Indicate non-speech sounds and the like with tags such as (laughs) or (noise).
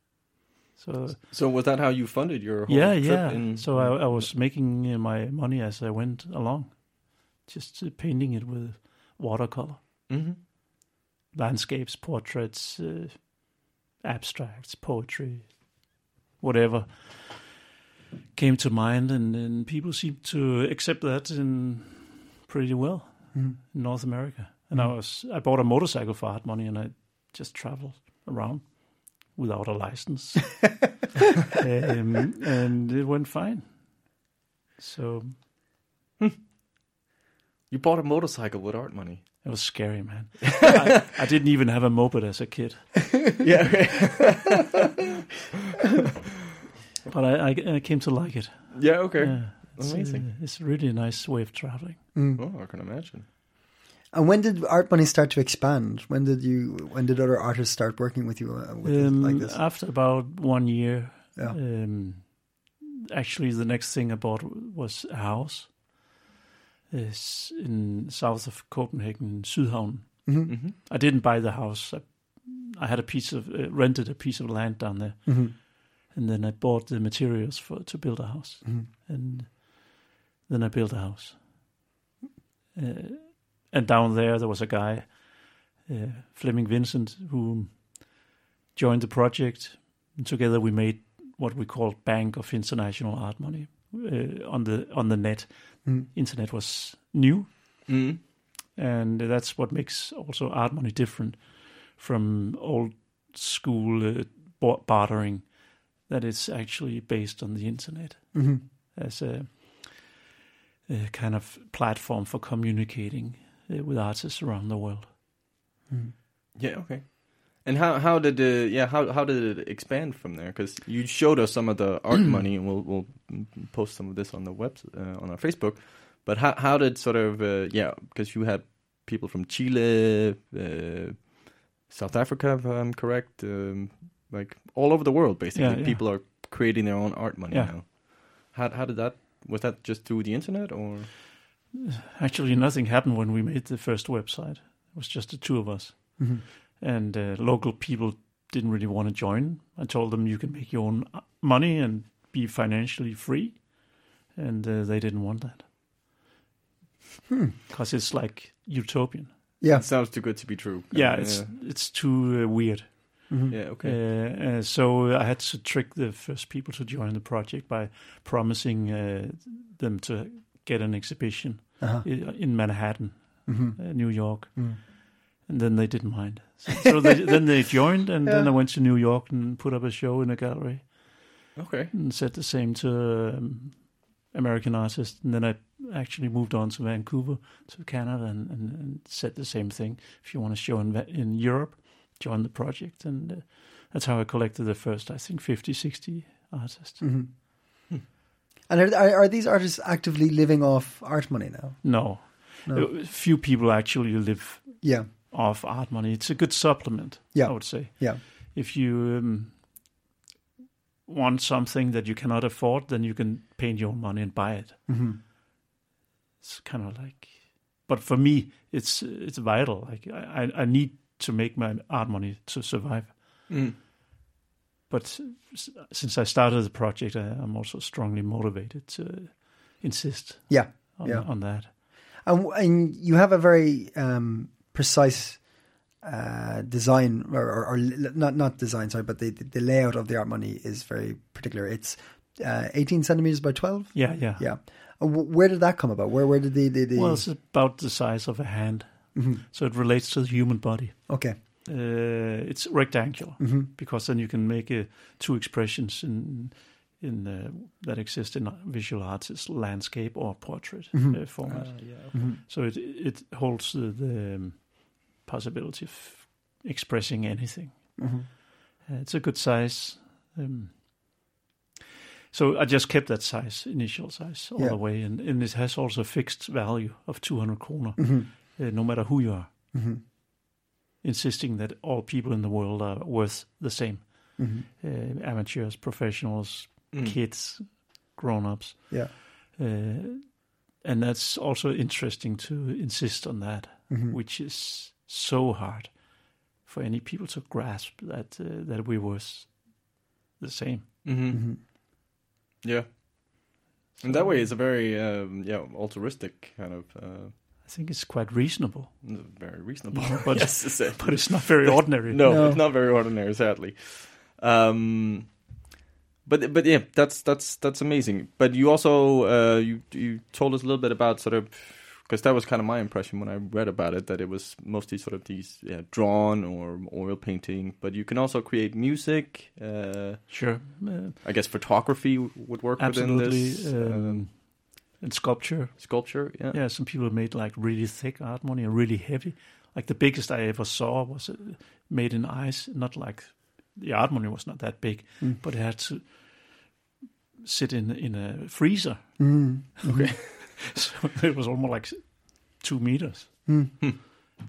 So So was that how you funded your whole yeah, trip? yeah. in- So I, I was making uh, my money as I went along, just uh, painting it with watercolor. Mhm. landscapes, portraits, uh, abstracts, poetry, whatever came to mind, and, and people seemed to accept that in pretty well in North America. And I was I bought a motorcycle for hard money, and I just traveled around without a license, um, and it went fine. So you bought a motorcycle with art (laughs) money. it was scary, man. I, I didn't even have a moped as a kid. yeah, But I, I, I came to like it. (laughs) yeah, okay. Yeah, it's, Amazing. uh, it's a really nice way of traveling. Oh, I can imagine. and when did Art Money start to expand? When did you? When did other artists start working with you uh, with Um, like this? After about one year, Yeah. um, actually, the next thing I bought was a house. It's in south of Copenhagen, Sydhavn. hmm I didn't buy the house. I, I had a piece of uh, rented a piece of land down there, Mhm. and then I bought the materials for to build a house, and then I built a house. Uh, and down there, there was a guy, uh, Fleming Vincent, who joined the project. And together, we made what we called Bank of International Art Money uh, on the on the net. Internet was new mm and that's what makes also art money different from old school uh, bar- bartering that it's actually based on the internet Mm-hmm. as a, a kind of platform for communicating uh, with artists around the world Yeah, okay. And how how did uh, yeah how how did it expand from there? Because you showed us some of the (clears throat) art money, and we'll we'll post some of this on the web uh, on our Facebook. But how how did sort of uh, yeah because you had people from Chile, uh, South Africa, if I'm correct, um, like all over the world basically. yeah. People are creating their own art money Yeah. now. How how did that was that just through the internet or actually nothing happened when we made the first website it was just the two of us Mm-hmm. and uh, local people didn't really want to join i told them you can make your own uh, money and be financially free and uh, they didn't want that because it's like utopian yeah, it sounds too good to be true? yeah it's it's too uh, weird Mm-hmm. yeah okay uh, uh, so I had to trick the first people to join the project by promising uh, them to get an exhibition Uh-huh. i in Manhattan, Mm-hmm. uh, New York, and then they didn't mind. So, so they, then they joined, and then I went to New York and put up a show in a gallery okay and said the same to um, American artists. And then I actually moved on to Vancouver, to Canada, and, and, and said the same thing. If you want to show in, Va- in Europe, join the project. And uh, that's how I collected the first, I think, 50, 60 artists. Hmm. Mm-hmm. and are, are are these artists actively living off art money now? No. Uh, Few people actually live Yeah, off art money. It's a good supplement, Yeah. I would say. yeah, If you um, want something that you cannot afford, then you can paint your own money and buy it. Mm-hmm. It's kind of like, but for me, it's it's vital. Like I, I- I need to make my art money to survive. Mm. But s- since I started the project, I, I'm also strongly motivated to insist yeah. on, Yeah. on that. And, and you have a very um, precise uh, design, or, or, or l- not not design, sorry, but the, the layout of the art money is very particular. It's uh, 18 centimeters by 12. Yeah, yeah, Yeah. And wh- Where did that come about? Where where did the the, the Well, it's about the size of a hand, so it relates to the human body. okay? uh, it's rectangular because then you can make uh, two expressions in in uh, that exist in visual arts: it's landscape or portrait uh, format. Mm-hmm. So it it holds the, the um, possibility of expressing anything. Mm-hmm. Uh, it's a good size. Um, so I just kept that size, initial size, all Yeah. the way, and, and it has also a fixed value of 200 kroner, Mm-hmm. uh, no matter who you are. Insisting that all people in the world are worth the same Mm-hmm. uh, amateurs, professionals, Hmm. Mm. kids, grown ups. Yeah. Uh, and that's also interesting to insist on that, Mm-hmm. Hmm. which is so hard for any people to grasp that uh, that we were s- the same. Mm-hmm. Mm-hmm. Mm-hmm. Yeah. In that way, it's a very um, yeah altruistic kind of uh, I think it's quite reasonable, (laughs) very reasonable. But- yes, it's a- but it's not very ordinary. (laughs) no, No. it's not very ordinary, sadly. Um, but but yeah, that's that's that's amazing. But you also uh, you you told us a little bit about sort of because that was kind of my impression when I read about it that it was mostly sort of these yeah, drawn or oil painting. But you can also create music. Uh, sure, uh, I guess photography would work absolutely, within this um, um, and sculpture. sculpture. Yeah. Yeah, some people made like really thick art money and really heavy. Like the biggest I ever saw was uh, made in ice. Not like the art money was not that big, but it had to sit in in a freezer. Okay, (laughs) so it was almost like two meters. And Hmm.